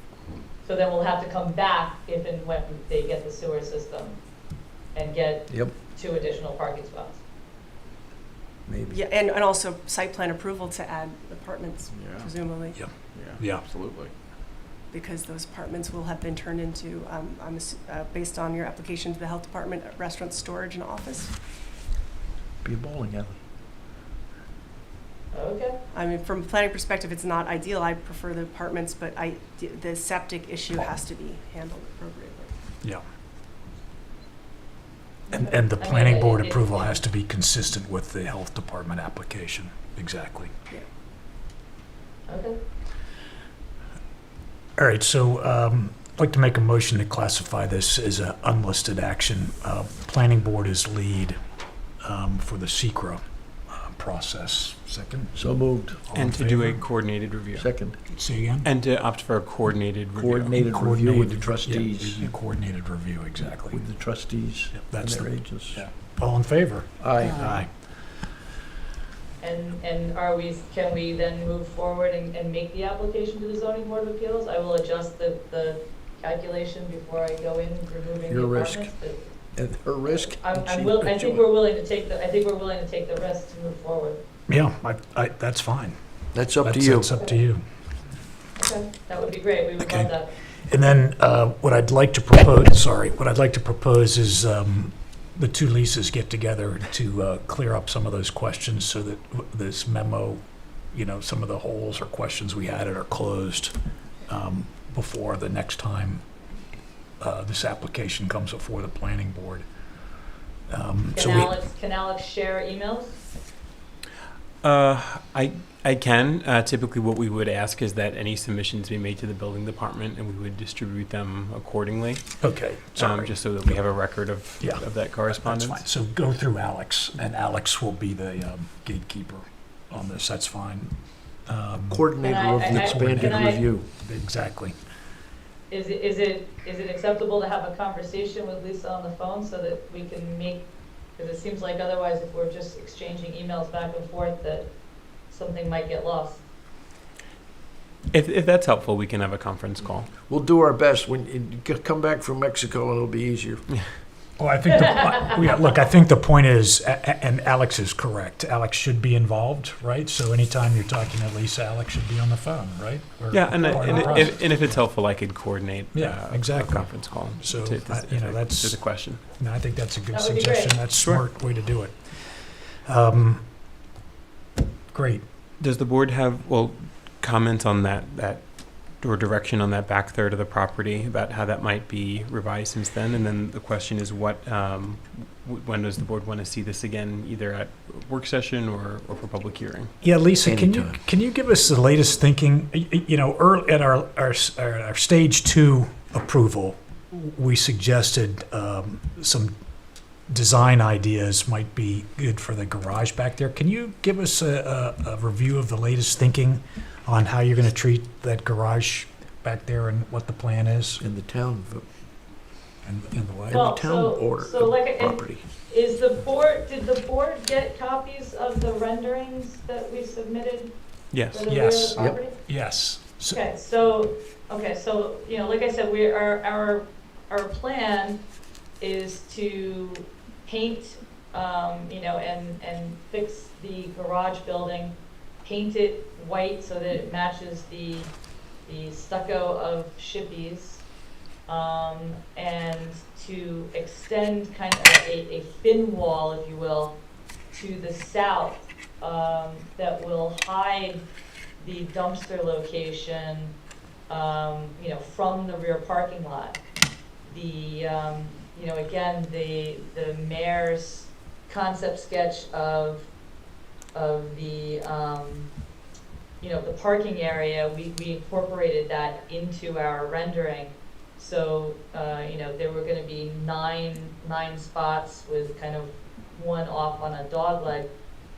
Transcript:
So then we'll have to come back if and when they get the sewer system and get Yep, two additional parking spots. maybe. Yeah, and, and also site plan approval to add apartments Yeah, presumably, yeah, Yeah. absolutely. because those apartments will have been turned into, um, I'm, ass- uh, based on your application to the health department, restaurant, storage, and office. Be a bowling alley. Okay, I mean, from a planning perspective, it's not ideal. I prefer the apartments, but I, the septic issue has to be handled appropriately. And, and the Okay, planning board it- approval has to be consistent with the health department application, exactly. okay. All right, so um, I'd like to make a motion to classify this as an unlisted action. Uh, Planning board is lead um, for the SECR process. Second? So moved. All in And to do a favor? coordinated review. Second, Say again? And to opt for a coordinated review. coordinated review with the Coordinated, trustees, Yeah, a coordinated review, exactly. with the trustees Yep, and That's their the, agents. yeah. all in favor? Aye. And, and are we, can we then move forward and, and make the application to the zoning board of appeals? I will adjust the, the calculation before I go in removing the Your risk. apartments. but At her risk. I'm, and she I'm will, I could think do it. we're willing to take the, I think we're willing to take the risk to move forward. Yeah, I, I, that's fine. That's up to That's- you. That's up to you. Okay, that would be great, we would Okay. love that. And then uh, what I'd like to propose, sorry, what I'd like to propose is um, the two leases get together to uh, clear up some of those questions so that w- this memo, you know, some of the holes or questions we had are closed um, before the next time uh, this application comes before the planning board. Um, So Can we, Alex, can Alex share emails? Uh, I, I can. Uh, typically, what we would ask is that any submissions be made to the building department, and we would distribute them accordingly, okay, um, sorry. just so that we have a record of, Yeah. of that That's correspondence. fine. So go through Alex, and Alex will be the um, gatekeeper on this, that's fine. Um, Coordinated Can I- review, I- expanded can I- review. Exactly. Is it, is it, is it acceptable to have a conversation with Lisa on the phone so that we can make, because it seems like otherwise if we're just exchanging emails back and forth, that something might get lost. If, if that's helpful, we can have a conference call. We'll do our best. When you c- come back from Mexico, it'll be easier. Well, I think, the, uh, yeah, look, I think the point is, a- a- and Alex is correct, Alex should be involved, right? So anytime you're talking to Lisa, Alex should be on the phone, right? Or Yeah, and, part of the and, process. if, and if it's helpful, I could coordinate Yeah, uh, exactly. a conference call. So, to, to, I- you if know, I- that's- to the question. No, I think that's a good That would be great. suggestion, that's a Sure. smart way to do it. Um, Great, Does the board have, well, comments on that, that, or direction on that back third of the property about how that might be revised since then? And then the question is what, um, w- when does the board want to see this again, either at work session or, or for public hearing? Yeah, Lisa, can you, Anytime. can you give us the latest thinking? Y- y- You know, early, at our, our, s- our our stage two approval, we suggested um, some design ideas might be good for the garage back there. Can you give us a, a, a review of the latest thinking on how you're gonna treat that garage back there and what the plan is In the town, v- and, and the like? in the Well, town so- order, so like I- property. Is the board, did the board get copies of the renderings that we submitted for Yes. the rear of Yes. the Yep. property? Yes. So- Okay, so, okay, so, you know, like I said, we are, our, our plan is to paint, um, you know, and, and fix the garage building, paint it white so that it matches the, the stucco of Shippies, um, and to extend kind of a, a fin wall, if you will, to the south, um, that will hide the dumpster location, um, you know, from the rear parking lot. The, um, you know, again, the, the mayor's concept sketch of, of the, um, you know, the parking area, we, we incorporated that into our rendering. So, uh, you know, there were gonna be nine, nine spots with kind of one off on a dogleg,